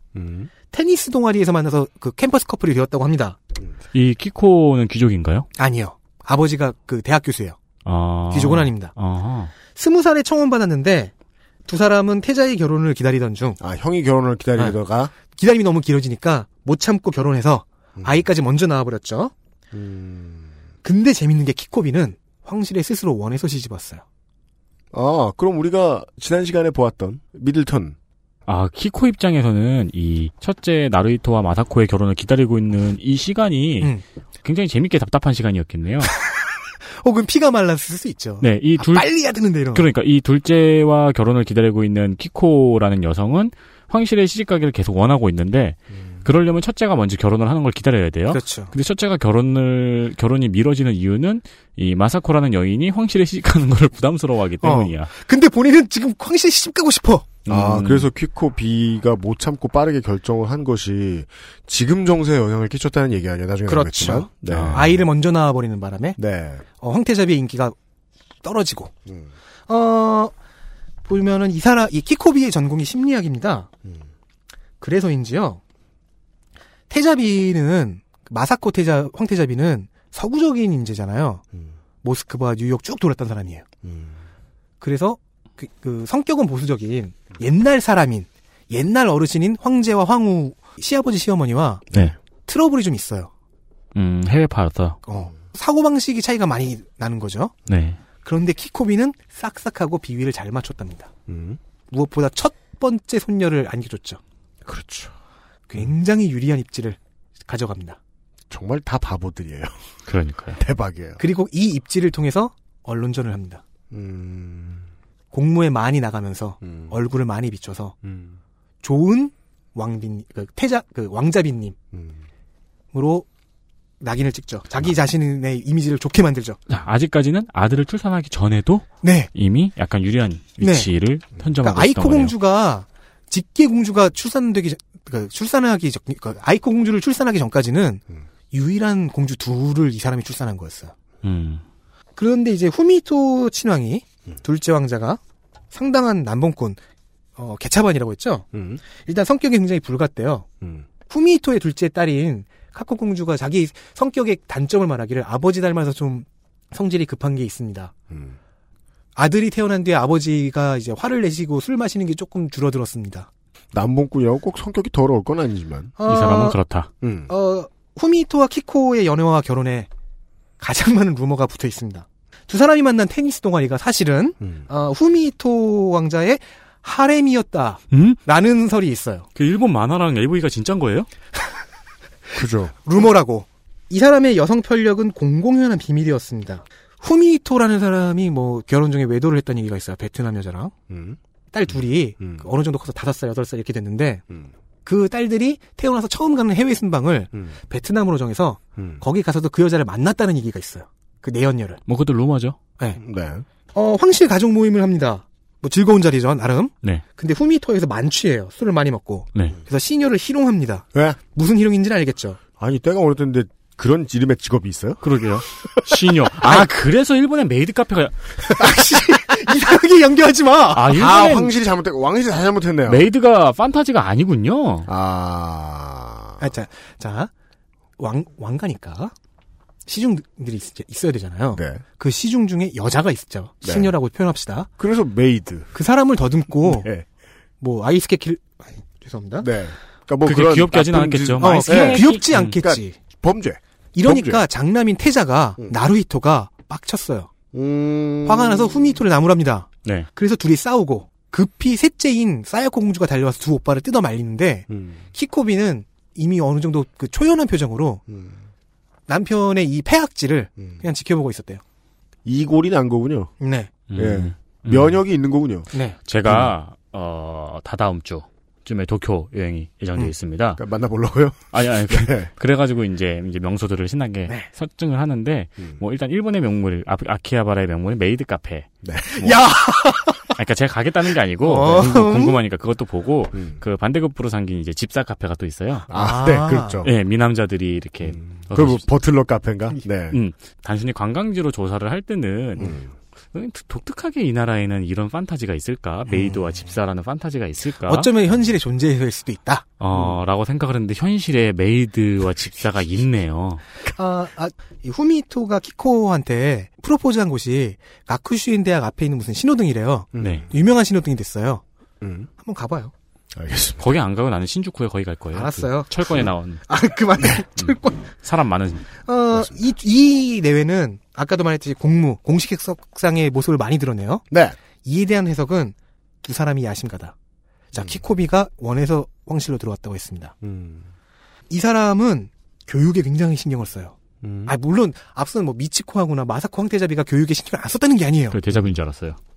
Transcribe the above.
음. 테니스 동아리에서 만나서 그 캠퍼스 커플이 되었다고 합니다. 이 키코는 귀족인가요? 아니요. 아버지가 그 대학 교수예요. 아. 귀족은 아닙니다. 아하. 스무 살에 청혼 받았는데 두 사람은 태자의 결혼을 기다리던 중 아 형이 결혼을 기다리다가 기다림이 너무 길어지니까 못 참고 결혼해서 아이까지 먼저 낳아버렸죠. 음. 근데 재밌는 게 키코비는 황실에 스스로 원해서 시집왔어요. 아 그럼 우리가 지난 시간에 보았던 미들턴 아, 키코 입장에서는 이 첫째 나루히토와 마사코의 결혼을 기다리고 있는 이 시간이 음. 굉장히 재밌게 답답한 시간이었겠네요. 혹은 피가 말랐을 수 있죠. 네, 이 아, 둘, 빨리 해야 되는데 이런. 그러니까 이 둘째와 결혼을 기다리고 있는 키코라는 여성은 황실의 시집가기를 계속 원하고 있는데 음. 그러려면 첫째가 먼저 결혼을 하는 걸 기다려야 돼요. 그렇죠. 근데 첫째가 결혼을 결혼이 미뤄지는 이유는 이 마사코라는 여인이 황실에 시집가는 걸 부담스러워하기 때문이야. 근데 본인은 지금 황실에 시집 가고 싶어. 아 음. 그래서 퀴코 B가 못 참고 빠르게 결정을 한 것이 지금 정세에 영향을 끼쳤다는 얘기 아니야 나중에 그렇죠. 알겠지만. 네. 아이를 먼저 낳아버리는 바람에 네. 어, 황태자비의 인기가 떨어지고. 어 보면은 이 사람 이 키코비의 전공이 심리학입니다. 음, 그래서인지요. 태자비는 마사코 태자 황태자비는 서구적인 인재잖아요. 음, 모스크바, 뉴욕 쭉 돌았던 사람이에요. 그래서 그, 그 성격은 보수적인 옛날 사람인 옛날 어르신인 황제와 황후 시아버지 시어머니와 네. 트러블이 좀 있어요. 음, 해외파였어. 어, 사고 방식이 차이가 많이 나는 거죠. 네. 그런데 키코비는 싹싹하고 비위를 잘 맞췄답니다. 음. 무엇보다 첫 번째 손녀를 안겨줬죠. 그렇죠. 굉장히 유리한 입지를 가져갑니다. 정말 다 바보들이에요. 그러니까요. 대박이에요. 그리고 이 입지를 통해서 언론전을 합니다. 음. 공무에 많이 나가면서 음. 얼굴을 많이 비춰서 음. 좋은 왕빈 그 태자 그 왕자빈님으로 음. 낙인을 찍죠. 자기 자신의 이미지를 좋게 만들죠. 자, 아직까지는 아들을 출산하기 전에도 네. 이미 약간 유리한 위치를 그러니까 선점하고 있던 아이코 거네요. 공주가 직계 공주가 출산되기 전- 그러니까 출산하기 전- 그러니까 아이코 공주를 출산하기 전까지는 유일한 공주 둘을 이 사람이 출산한 거였어요. 음. 그런데 이제 후미토 친왕이 둘째 왕자가 상당한 남봉꾼 어, 개차반이라고 했죠. 음. 일단 성격이 굉장히 불같대요. 음. 후미토의 둘째 딸인 카코 공주가 자기 성격의 단점을 말하기를 아버지 닮아서 좀 성질이 급한 게 있습니다. 음. 아들이 태어난 뒤에 아버지가 이제 화를 내시고 술 마시는 게 조금 줄어들었습니다. 남봉꾼이라고 꼭 성격이 더러울 건 아니지만. 이 사람은 그렇다. 음. 어, 후미토와 키코의 연애와 결혼에 가장 많은 루머가 붙어 있습니다. 두 사람이 만난 테니스 동아리가 사실은 음. 어, 후미토 왕자의 하렘이었다라는 음? 설이 있어요. 그 일본 만화랑 AV가 진짠 거예요? 그죠. 루머라고. 이 사람의 여성 편력은 공공연한 비밀이었습니다. 후미토라는 사람이 뭐 결혼 중에 외도를 했다는 얘기가 있어요. 베트남 여자랑 음. 딸 둘이 음. 그 어느 정도 커서 다섯 살 여덟 살 이렇게 됐는데 음. 그 딸들이 태어나서 처음 가는 해외 순방을 음. 베트남으로 정해서 음. 거기 가서도 그 여자를 만났다는 얘기가 있어요. 그 내연녀를. 뭐 그것도 루머죠. 네. 어, 황실 가족 모임을 합니다. 뭐 즐거운 자리죠, 나름. 네. 근데 후미토에서 만취해요. 술을 많이 먹고. 네. 그래서 시녀를 희롱합니다. 왜? 무슨 희롱인지는 알겠죠. 아니 때가 어렸 텐데 그런 이름의 직업이 있어요? 그러게요. 시녀. 아, 그래서 일본의 메이드 카페가 이상하게 연기하지 마! 아, 아 일본의 황실이 잘못했고 왕실이 다 잘못했네요. 메이드가 판타지가 아니군요. 아. 아, 자, 자, 왕, 왕가니까 시중들이 있, 어야 되잖아요. 네. 그 시중 중에 여자가 있죠. 네. 시녀라고 표현합시다. 그래서 메이드. 그 사람을 더듬고, 네. 뭐, 아이스케킬, 아니, 죄송합니다. 네. 그러니까 뭐 그게 그런 귀엽게 하진 나쁜 않았겠죠. 뭐. 짓- 어, 어, 아이스케- 네. 아이스케이크. 귀엽지 음. 않겠지. 그러니까 범죄. 이러니까 장남인 태자가 나루히토가 빡쳤어요. 음. 화가 나서 후미토를 나무랍니다. 네. 그래서 둘이 싸우고 급히 셋째인 사야코 공주가 달려와서 두 오빠를 뜯어 말리는데 음. 키코비는 이미 어느 정도 그 초연한 표정으로 음, 남편의 이 폐악질을 음. 그냥 지켜보고 있었대요. 이골이 난 거군요. 네. 음. 예. 면역이 있는 거군요. 네. 제가 어 다다음 주쯤에 도쿄 여행이 예정되어 음. 있습니다. 만나보려고요? 아니 아니 네. 그래가지고 이제 이제 명소들을 신나게 설정을 하는데 뭐 일단 일본의 명물 아, 아키하바라의 명물이 메이드 카페. 뭐- 야! 아니, 그러니까 제가 가겠다는 게 아니고 네, 어. 궁금- 궁금하니까 그것도 보고 그 반대급부로 생긴 이제 집사 카페가 또 있어요. 음. 아, 네, 그렇죠. 예, 미남자들이 이렇게 그 뭐, 버틀러 카페인가? 네. 음, 단순히 관광지로 조사를 할 때는 음, 독특하게 이 나라에는 이런 판타지가 있을까? 메이드와 집사라는 판타지가 있을까? 어쩌면 현실의 존재일 수도 있다. 어, 음. 라고 생각을 했는데 현실에 메이드와 집사가 있네요. 아, 아, 이 후미토가 키코한테 프로포즈한 곳이 가쿠슈인 대학 앞에 있는 무슨 신호등이래요. 네. 유명한 신호등이 됐어요. 음. 한번 가봐요. 알겠습니다. 거기 안 가고 나는 신주쿠에 거기 갈 거예요. 알았어요. 그 철권에 나온 아, 그만. 철권. 사람 많은 어, 이, 이 내외는 아까도 말했듯이 공무, 공식 해석상의 모습을 많이 드러내요. 네. 이에 대한 해석은 두 사람이 야심가다. 자, 키코비가 원에서 황실로 들어왔다고 했습니다. 이 사람은 교육에 굉장히 신경을 써요. 아, 물론 앞선 뭐 미치코하고나 마사코 황태자비가 교육에 신경을 안 썼다는 게 아니에요. 그 대자뷰인 줄 알았어요.